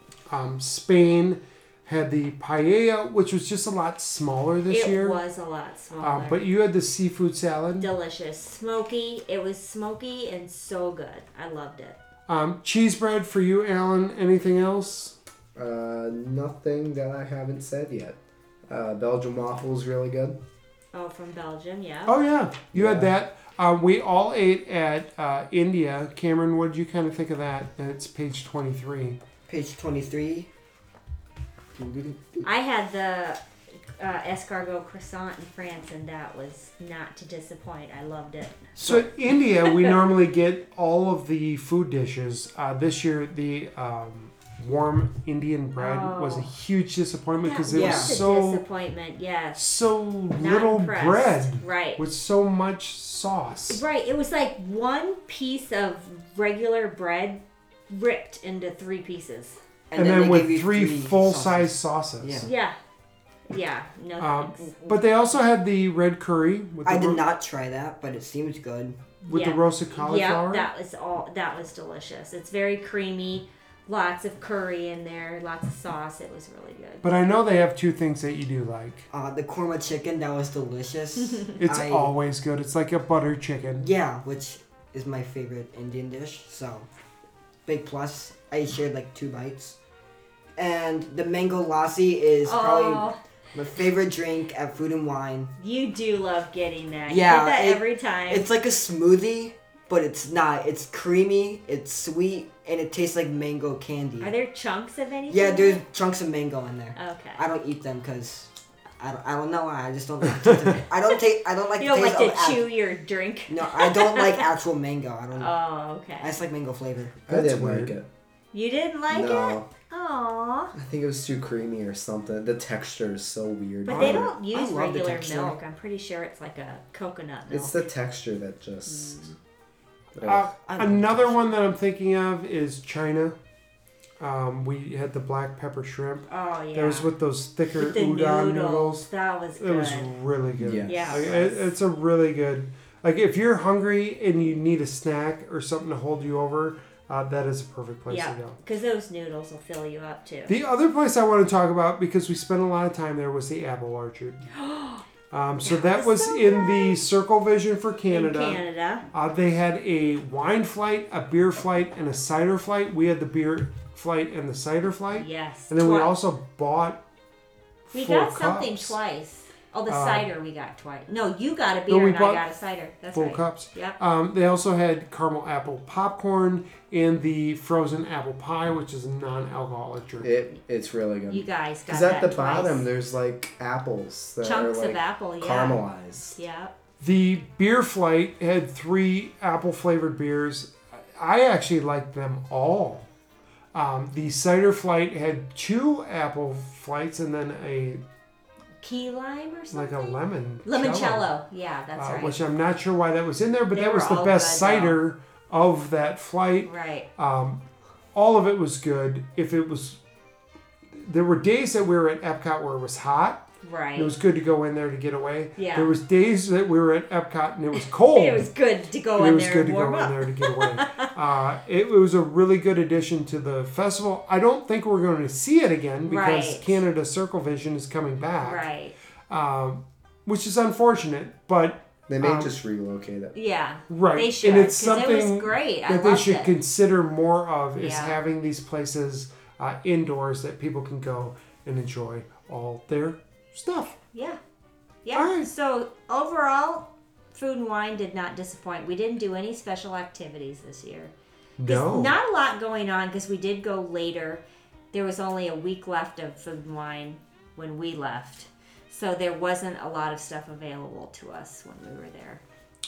Um, Spain had the paella, which was just a lot smaller this it year. was a lot smaller. Um, but you had the seafood salad. delicious, smoky. It was smoky and so good. I loved it. Um, cheese bread for you, Alan. Anything else? Uh, nothing that I haven't said yet. Uh, Belgian waffles really good. Oh, from Belgium, yeah. Oh, yeah. You had Yeah. that. Uh, we all ate at uh, India. Cameron, what did you kind of think of that? It's page 23. Page 23. I had the uh, escargot croissant in France and that was not to disappoint. I loved it. So, in India, we normally get all of the food dishes. Uh, this year, the um, warm Indian bread was a Oh. huge disappointment because That it Yeah. was a so, disappointment. Yes. so Not little impressed. bread. Right. with so much sauce. Right. It was like one piece of regular bread ripped into three pieces. And, then, they give with you three, full size sauces. sauces. Yeah. Yeah. No Um, thanks. but they also had the red curry. With the I did ro- not try that, but it seems good. with the Yeah. roasted cauliflower. Yeah, that was all. That was delicious. It's very creamy. Lots of curry in there. Lots of sauce. It was really good. but I know they have two things that you do like. Uh, the korma chicken that was delicious. It's I- always good. It's like a butter chicken. Yeah, which is my favorite Indian dish. So, big plus. I shared like two bites. And the mango lassi is probably Oh, my favorite drink at Food and Wine. you do love getting that. Yeah, you get that it- every time. It's like a smoothie, but it's not. It's creamy, it's sweet, and it tastes like mango candy. Are there chunks of anything? yeah, there's chunks of mango in there. Okay. I don't eat them because I don't, I don't know why. I just don't like the taste of it. I don't take I don't like you the don't like taste to of chew your drink. ac- No, I don't like actual mango. I don't. Oh, okay. I just like mango flavor. I That's didn't weird. like it. you didn't like it. no, Aw. I think it was too creamy or something. The texture is so weird. But they I- don't I use love the regular texture. milk. I'm pretty sure it's like a coconut milk. It's the texture that just. Mm. Uh, Oh. Ugh. I love another one that I'm thinking of is China. Um, we had the black pepper shrimp. oh yeah. That was with those thicker With the udon noodles. noodles. That was It good. was really good. Yeah. yeah. Like, it it, was. it's a really good. Like if you're hungry and you need a snack or something to hold you over, uh, that is a perfect place yeah, to go. because those noodles will fill you up too. The other place I want to talk about because we spent a lot of time there was the apple orchard. Um, so that was in the Circle Vision for Canada. In Canada. Uh, they had a wine flight, a beer flight, and a cider flight. We had the beer flight and the cider flight, Yes. and then we Twi- also bought. we four got something cups. Uh, twice. Oh, the cider we got twice. No, you got a beer we and I bought got a cider. That's full right. cups. Yep. Um, they also had caramel apple popcorn and the frozen apple pie, which is a non-alcoholic drink. It, it's really good. you guys got Because that at the twice. bottom, there's like apples that Chunks are of like apple, yeah. caramelized. Yep. The beer flight had three apple flavored beers. I actually liked them all. Um, the cider flight had two apple flights and then a Key lime or something. like a lemon Limoncello. Yeah, that's uh, right. which I'm not sure why that was in there, but They that was were the all best good, cider of that flight. right. Um, all of it was good. If it was, there were days that we were at Epcot where it was hot. Right. and It was good to go in there to get away. Yeah. There was days that we were at Epcot and it was cold. it was good to go and it in was there good and to go warm up. in there to get away. uh, it was a really good addition to the festival. I don't think we're going to see it again because Right. Canada Circle Vision is coming back, Right. um, which is unfortunate. But They may Um, just relocate it. Yeah. Right. They should. And it's 'cause it something was great. I that they loved should it. consider more of is Yeah. having these places uh, indoors that people can go and enjoy all their stuff. Yeah. Yeah. All right. So overall, food and wine did not disappoint. We didn't do any special activities this year. 'Cause No. Not a lot going on because we did go later. There was only a week left of food and wine when we left. So there wasn't a lot of stuff available to us when we were there.